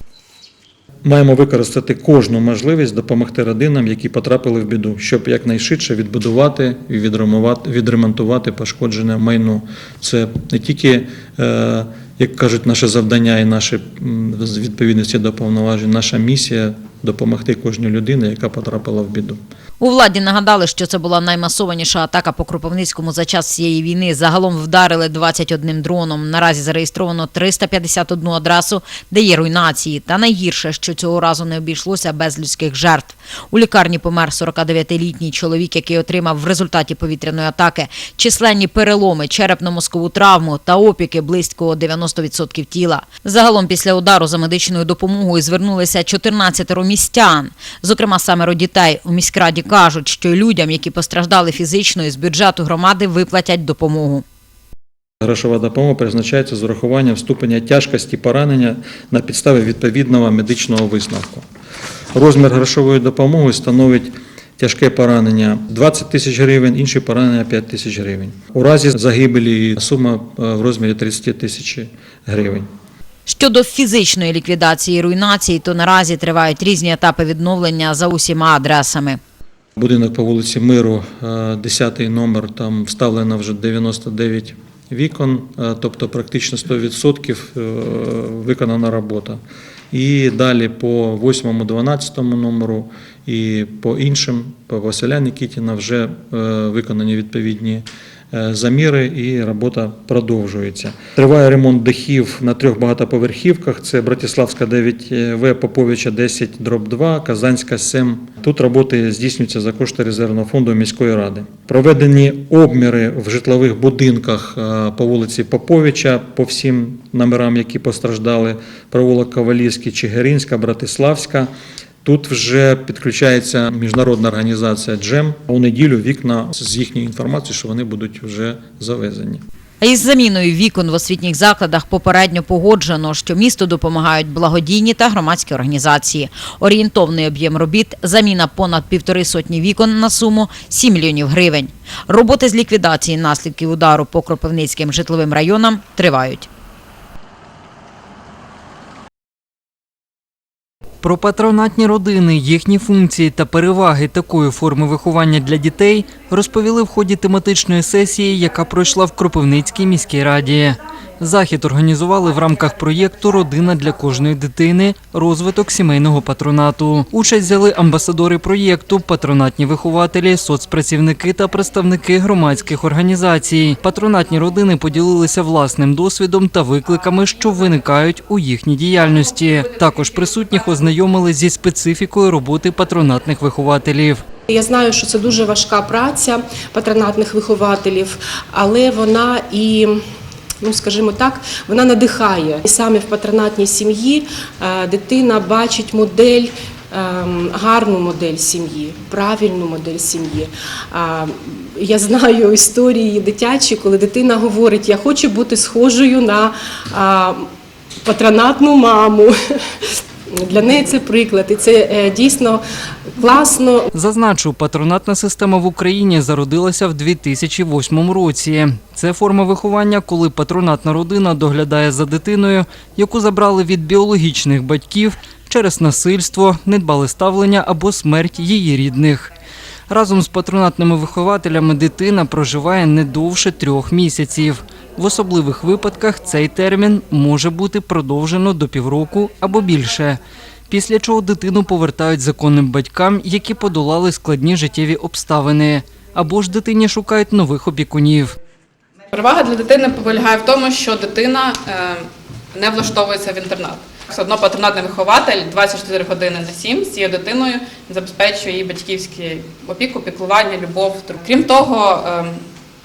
Маємо використати кожну можливість допомогти родинам, які потрапили в біду, щоб якнайшвидше відбудувати і відремонтувати, пошкоджене майно. Це не тільки, е, як кажуть, наше завдання і наші відповідності до повноважень, наша місія допомогти кожній людині, яка потрапила в біду. У владі нагадали, що це була наймасованіша атака по Кропивницькому за час цієї війни. Загалом вдарили 21 дроном. Наразі зареєстровано 351 адресу, де є руйнації. Та найгірше, що цього разу не обійшлося без людських жертв. У лікарні помер 49-літній чоловік, який отримав в результаті повітряної атаки численні переломи, черепно-мозкову травму та опіки близько 90% тіла. Загалом після удару за медичною допомогою звернулися 14 містян. Зокрема, семеро дітей у міськраді кажуть, що людям, які постраждали фізично із бюджету громади, виплатять допомогу. Грошова допомога призначається з урахуванням ступеня тяжкості поранення на підставі відповідного медичного висновку. Розмір грошової допомоги становить тяжке поранення 20 тисяч гривень, інші поранення 5 тисяч гривень. У разі загибелі сума е, в розмірі 30 тисяч гривень. Щодо фізичної ліквідації руйнації, то наразі тривають різні етапи відновлення за усіма адресами. Будинок по вулиці Миру, 10 номер, там вставлено вже 99 вікон, е, тобто практично 100% е, виконана робота. І далі по 8, 12 номеру і по іншим, по Василя Нікітіна вже е, виконані відповідні е, заміри і робота продовжується. Триває ремонт дахів на трьох багатоповерхівках. Це Братиславська 9В, Поповича 10, дроб 2, Казанська 7. Тут роботи здійснюються за кошти резервного фонду міської ради. Проведені обміри в житлових будинках е, по вулиці Поповича по всім номерам, які постраждали, провулок Ковалівський, Чигиринська, Братиславська. Тут вже підключається міжнародна організація Джем. У неділю вікна з їхньою інформацією, що вони будуть вже завезені. А із заміною вікон в освітніх закладах попередньо погоджено, що місту допомагають благодійні та громадські організації. Орієнтовний об'єм робіт – заміна понад півтори сотні вікон на суму 7 мільйонів гривень. Роботи з ліквідації наслідків удару по Кропивницьким житловим районам тривають. Про патронатні родини, їхні функції та переваги такої форми виховання для дітей розповіли в ході тематичної сесії, яка пройшла в Кропивницькій міській раді. Захід організували в рамках проєкту Родина для кожної дитини. Розвиток сімейного патронату. Участь взяли амбасадори проєкту, патронатні вихователі, соцпрацівники та представники громадських організацій. Патронатні родини поділилися власним досвідом та викликами, що виникають у їхній діяльності. Також присутніх ознайомили зі специфікою роботи патронатних вихователів. Я знаю, що це дуже важка праця патронатних вихователів, але вона і. Ну, скажімо так, вона надихає. І саме в патронатній сім'ї е, дитина бачить модель, ем, гарну модель сім'ї, правильну модель сім'ї. Я знаю історії дитячі, коли дитина говорить, я хочу бути схожою на патронатну маму. Для неї це приклад, і це е, дійсно класно. Зазначу, патронатна система в Україні зародилася в 2008 році. Це форма виховання, коли патронатна родина доглядає за дитиною, яку забрали від біологічних батьків через насильство, недбале ставлення або смерть її рідних. Разом з патронатними вихователями дитина проживає не довше трьох місяців. В особливих випадках цей термін може бути продовжено до півроку або більше. Після чого дитину повертають законним батькам, які подолали складні життєві обставини. або ж дитині шукають нових опікунів. Перевага для дитини полягає в тому, що дитина е, не влаштовується в інтернат. Все одно патронатний вихователь 24 години на 7 з цією дитиною забезпечує її батьківську опіку, піклування, любов. Крім того, е, е,